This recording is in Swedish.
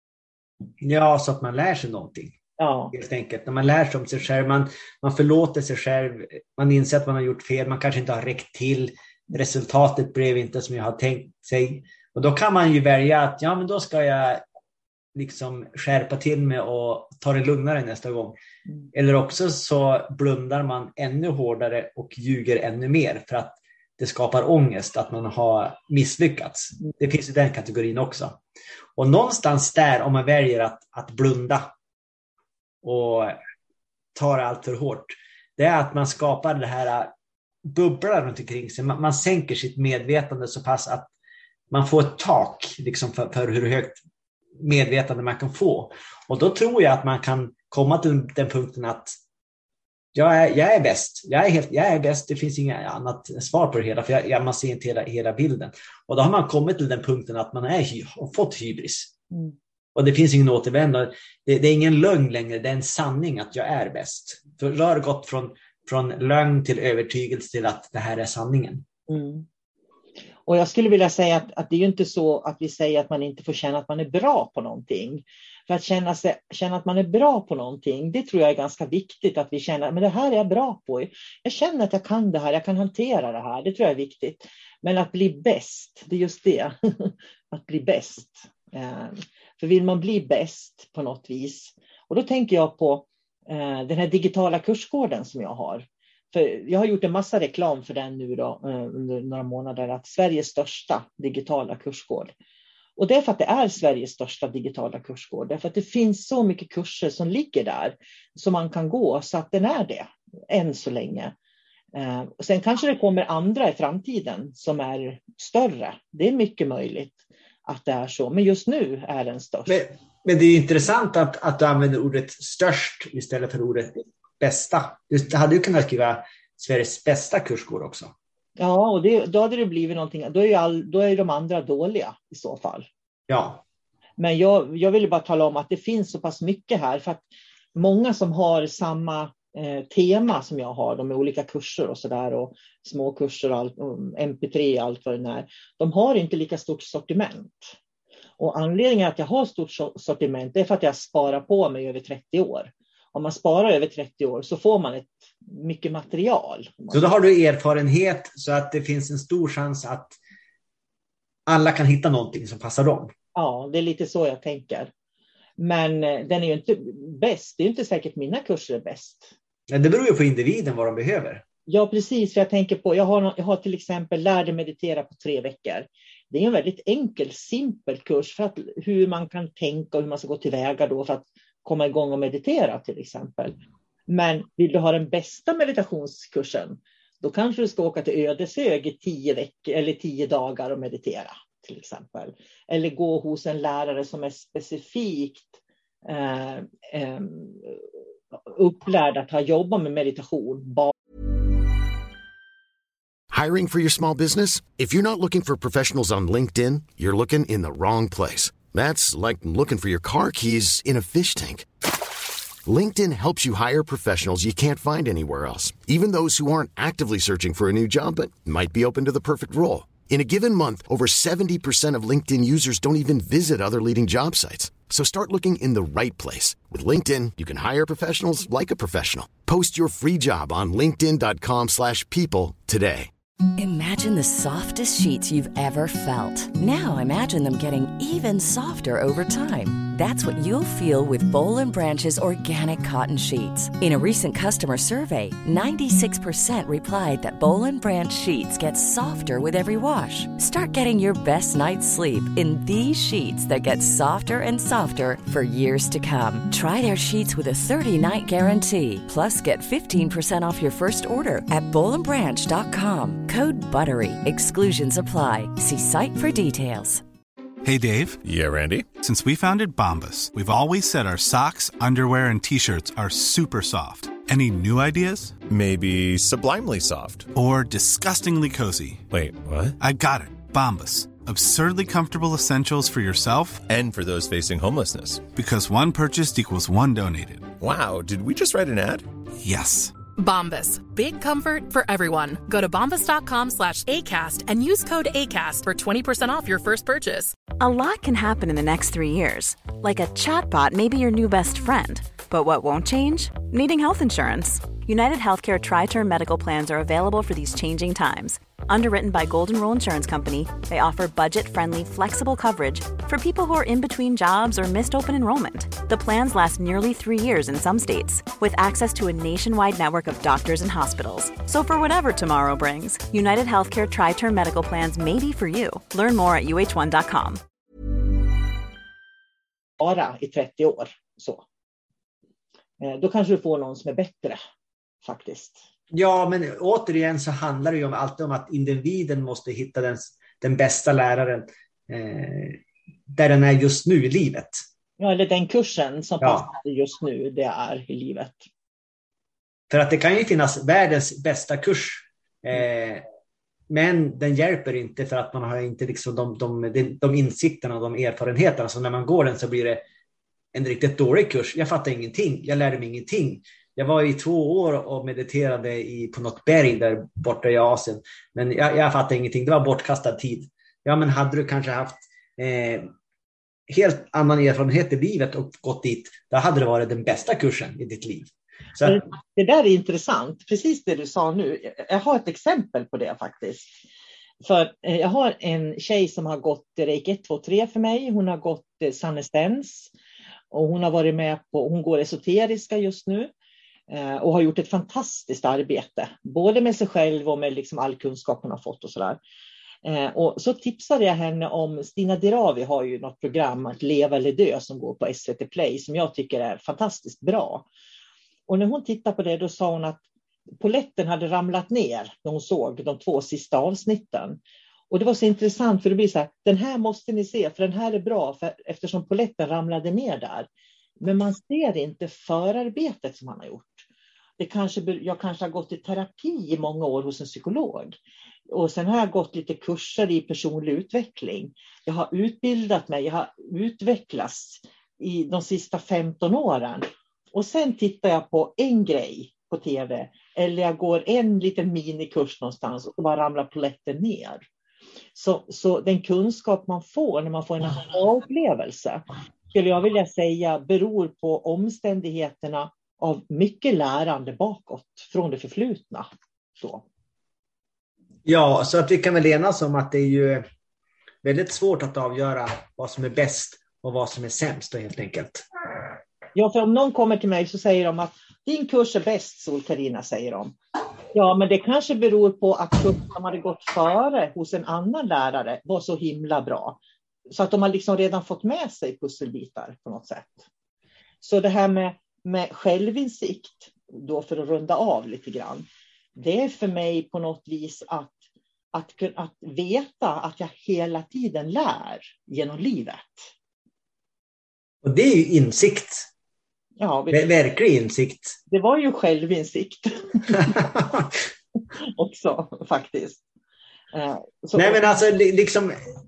Ja, så att man lär sig någonting. Ja. Helt enkelt. När man lär sig om sig själv, man, man förlåter sig själv, man inser att man har gjort fel, man kanske inte har räckt till, resultatet blev inte som jag har tänkt sig. Och då kan man ju välja att ja, men då ska jag liksom skärpa till mig och ta det lugnare nästa gång. Mm. Eller också så blundar man ännu hårdare och ljuger ännu mer för att det skapar ångest att man har misslyckats. Det finns i den kategorin också. Och någonstans där, om man väljer att, att blunda och tar allt för hårt, det är att man skapar det här bubblan runt omkring sig. Man, man sänker sitt medvetande så pass att man får ett tak liksom för, för hur högt medvetande man kan få. Och då tror jag att man kan komma till den punkten att jag är, jag är bäst. Jag är, helt, jag är bäst. Det finns inget annat svar på det hela, för jag, jag, man ser inte hela, hela bilden. Och då har man kommit till den punkten att man är, har fått hybris. Mm. Och det finns ingen återvändo. Det, det, är ingen lögn längre, det är en sanning att jag är bäst. För då har det gått från, från lögn till övertygelse till att det här är sanningen. Mm. Och jag skulle vilja säga att, att det är inte så att vi säger att man inte får känna att man är bra på någonting. För att känna, sig, känna att man är bra på någonting, det tror jag är ganska viktigt att vi känner att det här är jag bra på. Jag känner att jag kan det här, jag kan hantera det här. Det tror jag är viktigt. Men att bli bäst, det är just det. att bli bäst. Ehm, för vill man bli bäst på något vis, och då tänker jag på eh, den här digitala kursgården som jag har. För jag har gjort en massa reklam för den nu då, eh, under några månader, att Sveriges största digitala kursgård. Och det är för att det är Sveriges största digitala kursgård, därför att det finns så mycket kurser som ligger där som man kan gå, så att den är det, än så länge. Eh, och sen kanske det kommer andra i framtiden som är större. Det är mycket möjligt att det är så, men just nu är den störst. Men, men det är intressant att, att du använder ordet störst istället för ordet bästa. Du hade ju kunnat skriva Sveriges bästa kursgård också. Ja, och det, då hade det blivit någonting. Då är, all, då är de andra dåliga i så fall. Ja. Men jag, jag ville bara tala om att det finns så pass mycket här. För att många som har samma eh, tema som jag har, de är olika kurser och så där och små kurser och allt, och MP3 och allt vad det är. De har inte lika stort sortiment. Och anledningen att jag har stort sortiment är för att jag sparar på mig över 30 år om man sparar över 30 år så får man ett mycket material. Så då har du erfarenhet så att det finns en stor chans att alla kan hitta någonting som passar dem? Ja, det är lite så jag tänker. Men eh, den är ju inte bäst. Det är inte säkert mina kurser är bäst. Det beror ju på individen vad de behöver. Ja, precis. För jag tänker på, jag har, jag har till exempel Lär dig meditera på tre veckor. Det är en väldigt enkel, simpel kurs för att, hur man kan tänka och hur man ska gå tillväga då för att komma igång och meditera till exempel. Men vill du ha den bästa meditationskursen, då kanske du ska åka till Ödeshög i tio, veckor, eller tio dagar och meditera till exempel. Eller gå hos en lärare som är specifikt eh, eh, upplärd att ha jobbat med meditation. Hiring for your small business? If you're not looking for professionals on LinkedIn, you're looking in the wrong place. That's like looking for your car keys in a fish tank. LinkedIn helps you hire professionals you can't find anywhere else, even those who aren't actively searching for a new job but might be open to the perfect role. In a given month, over 70% of LinkedIn users don't even visit other leading job sites. So start looking in the right place. With LinkedIn, you can hire professionals like a professional. Post your free job on linkedin.com slash people today. Imagine the softest sheets you've ever felt. Now imagine them getting even softer over time. That's what you'll feel with Bowl and Branch's organic cotton sheets. In a recent customer survey, 96% replied that Bowl and Branch sheets get softer with every wash. Start getting your best night's sleep in these sheets that get softer and softer for years to come. Try their sheets with a 30-night guarantee. Plus, get 15% off your first order at bowlandbranch.com. Code BUTTERY. Exclusions apply. See site for details. Hey, Dave. Yeah, Randy. Since we founded Bombus, we've always said our socks, underwear, and T-shirts are super soft. Any new ideas? Maybe sublimely soft. Or disgustingly cozy. Wait, what? I got it. Bombus. Absurdly comfortable essentials for yourself and for those facing homelessness. Because one purchased equals one donated. Wow, did we just write an ad? Yes. Bombas. Big comfort for everyone. Go to bombas.com slash ACAST and use code ACAST for 20% off your first purchase. A lot can happen in the next three years. Like a chatbot may be your new best friend. But what won't change? Needing health insurance. United Healthcare Tri Term Medical Plans are available for these changing times. Underwritten by Golden Rule Insurance Company, they offer budget friendly, flexible coverage for people who are in between jobs or missed open enrollment. The plans last nearly three years in some states, with access to a nationwide network of doctors and hospitals. So, for whatever tomorrow brings, United Healthcare Tri Term Medical Plans may be for you. Learn more at uh1.com. Bara i 30 år. Så. Eh, Då kanske du får någon som är bättre, faktiskt. Ja, men återigen så handlar det ju om, alltid om att individen måste hitta den, den bästa läraren eh, där den är just nu i livet. Ja, eller den kursen som Ja. passar just nu, det är i livet. För att det kan ju finnas världens bästa kurs. Eh, men den hjälper inte för att man har inte liksom de, de, de, de insikterna och de erfarenheterna. Så när man går den så blir det en riktigt dålig kurs. Jag fattar ingenting. Jag lärde mig ingenting. Jag var i två år och mediterade i, på något berg där borta i Asien. Men jag, jag fattade ingenting. Det var bortkastad tid. Ja, men hade du kanske haft eh, helt annan erfarenhet i livet och gått dit, då hade det varit den bästa kursen i ditt liv. Så Det där är intressant, precis det du sa nu. Jag har ett exempel på det faktiskt. För eh, jag har en tjej som har gått Reiki 1, 2, 3 för mig. Hon har gått eh, sunnestens och hon har varit med på, hon går esoteriska just nu Eh, och har gjort ett fantastiskt arbete, både med sig själv och med liksom all kunskap hon har fått och sådär. Eh, och så tipsade jag henne om, Stina Dirawi har ju något program, att leva eller dö, som går på SVT Play, som jag tycker är fantastiskt bra. Och när hon tittade på det, då sa hon att poletten hade ramlat ner när hon såg de två sista avsnitten. Och det var så intressant, för det blir så här, den här måste ni se, för den här är bra, för, eftersom poletten ramlade ner där. Men man ser inte förarbetet som han har gjort. Det kanske, jag kanske har gått i terapi i många år hos en psykolog. Och sen har jag gått lite kurser i personlig utveckling. Jag har utbildat mig, jag har utvecklats i de sista 15 åren. Och sen tittar jag på en grej på tv eller jag går en liten minikurs någonstans och bara ramlar polletten ner. Så, så den kunskap man får när man får en aha-upplevelse skulle jag vilja säga beror på omständigheterna av mycket lärande bakåt från det förflutna. Så. Ja, så att vi kan väl enas om att det är ju väldigt svårt att avgöra vad som är bäst och vad som är sämst då, helt enkelt. Ja, för om någon kommer till mig så säger de att din kurs är bäst, Sol-Carina, säger de. Ja, men det kanske beror på att kursen som hade gått före hos en annan lärare var så himla bra. Så att de har liksom redan fått med sig pusselbitar på något sätt. Så det här med, med självinsikt, då för att runda av lite grann, det är för mig på något vis att, att, att veta att jag hela tiden lär genom livet. Och det är ju insikt. Ja, Ver- Verklig insikt. det var ju självinsikt också faktiskt. Eh, Så, Nej men alltså li- liksom,